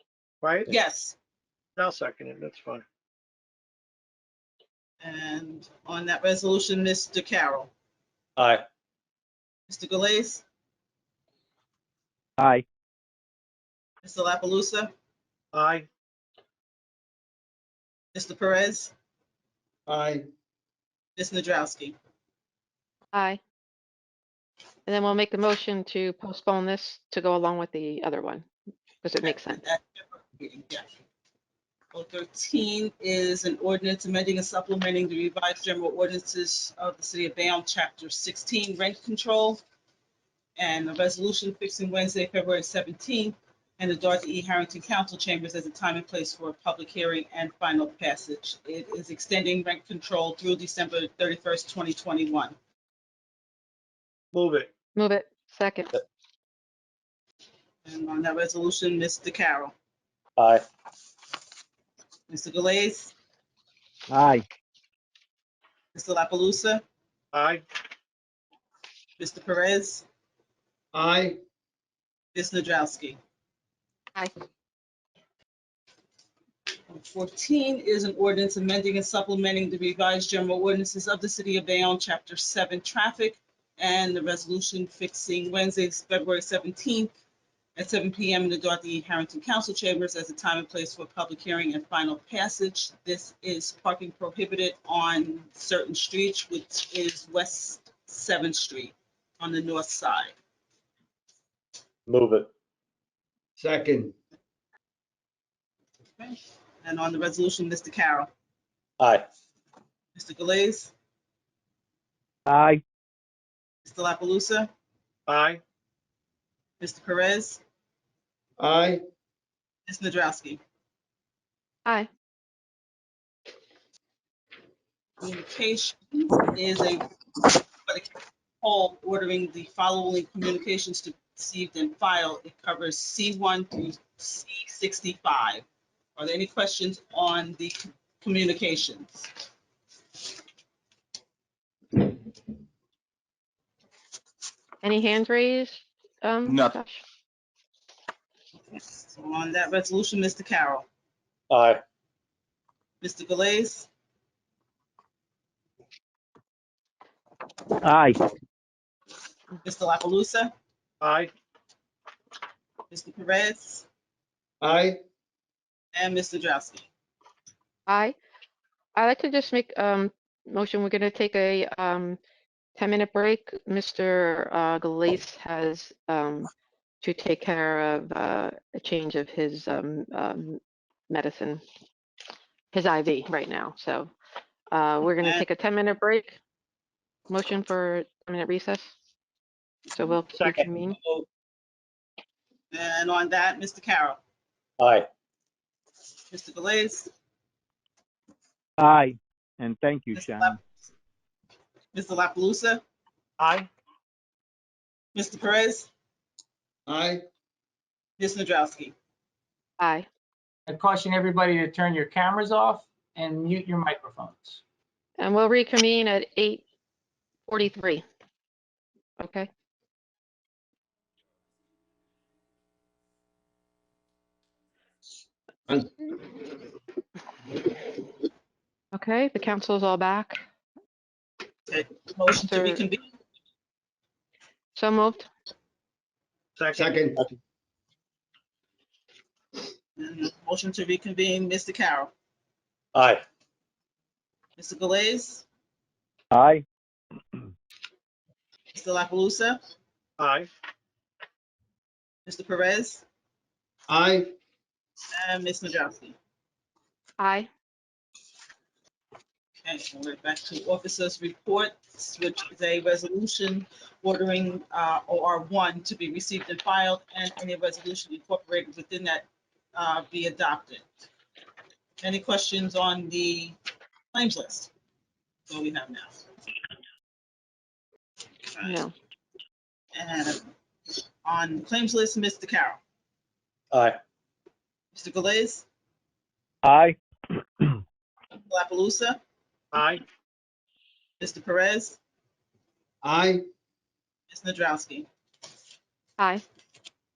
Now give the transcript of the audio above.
Right? Yes, I'll second it. That's fine. and on that resolution, Mr. Carroll, Aye. Mr. Galais, Aye. Mr. La Palusa, Aye. Mr. Perez, aye, Ms. Nadrowski. Aye. And then we'll make a motion to postpone this to go along with the other one, because it makes sense. Well, 13 is an ordinance amending and supplementing the revised general ordinances of the city of Bayonne, chapter 16, rent control, and a resolution fixing Wednesday, February 17th, and the Dorothy E. Harrington Council Chambers as a time and place for a public hearing and final passage. It is extending rent control through December 31st, 2021. Move it. Move it, second. And on that resolution, Mr. Carroll, Aye. Mr. Galais, Aye. Mr. La Palusa, Aye. Mr. Perez, aye, Ms. Nadrowski. Aye. Fourteen is an ordinance amending and supplementing the revised general ordinances of the city of Bayonne, chapter seven, traffic, and the resolution fixing Wednesday, February seventeenth at seven PM in the Dorothy E. Harrington Council Chambers as a time and place for public hearing and final passage. This is parking prohibited on certain streets, which is West Seventh Street on the north side. Move it. second, And on the resolution, Mr. Carroll, Aye. Mr. Galais, Aye. Mr. La Palusa, Aye. Mr. Perez, aye, Ms. Nadrowski. Aye. Communications is a poll ordering the following communications to be received and filed. It covers C1 through C65. Are there any questions on the communications? Any hands raised? Um, Nothing. Josh? So On that resolution, Mr. Carroll, Aye. Mr. Galais, Aye. Mr. La Palusa, Aye. Mr. Perez, aye, and Ms. Nadrowski. Aye. I'd like to just make um motion. We're gonna take a um ten-minute break. Mr. uh, Galais has um to take care of uh, a change of his um um, medicine, his IV right now. So uh, we're gonna Okay. take a ten-minute break. Motion for a minute recess. So we'll Second. reconvene. And on that, Mr. Carroll, Aye. Mr. Galais, Aye. And thank you, Mr. Shannon. Mr. La Palusa, Aye. Mr. Perez, aye. Ms. Nadrowski. Aye. I caution everybody to turn your cameras off and mute your microphones. And we'll reconvene at eight forty-three. Okay. Okay, the council's all back. Motion to Mr. reconvene. So moved. Second. Second, Motion to reconvene, Mr. Carroll, Aye. Mr. Galais, Aye. Mr. La Palusa, Aye. Mr. Perez, aye, and Ms. Nadrowski. Aye. Okay, so we're back to officers' reports, which is a resolution ordering uh, OR1 to be received and filed, and any resolution incorporated within that uh, be adopted. Any questions on the claims list? What we have now? Okay, No. And um, on the claims list, Mr. Carroll, Aye. Mr. Galais, Aye. La Palusa, Aye. Mr. Perez, aye, Ms. Nadrowski. Aye.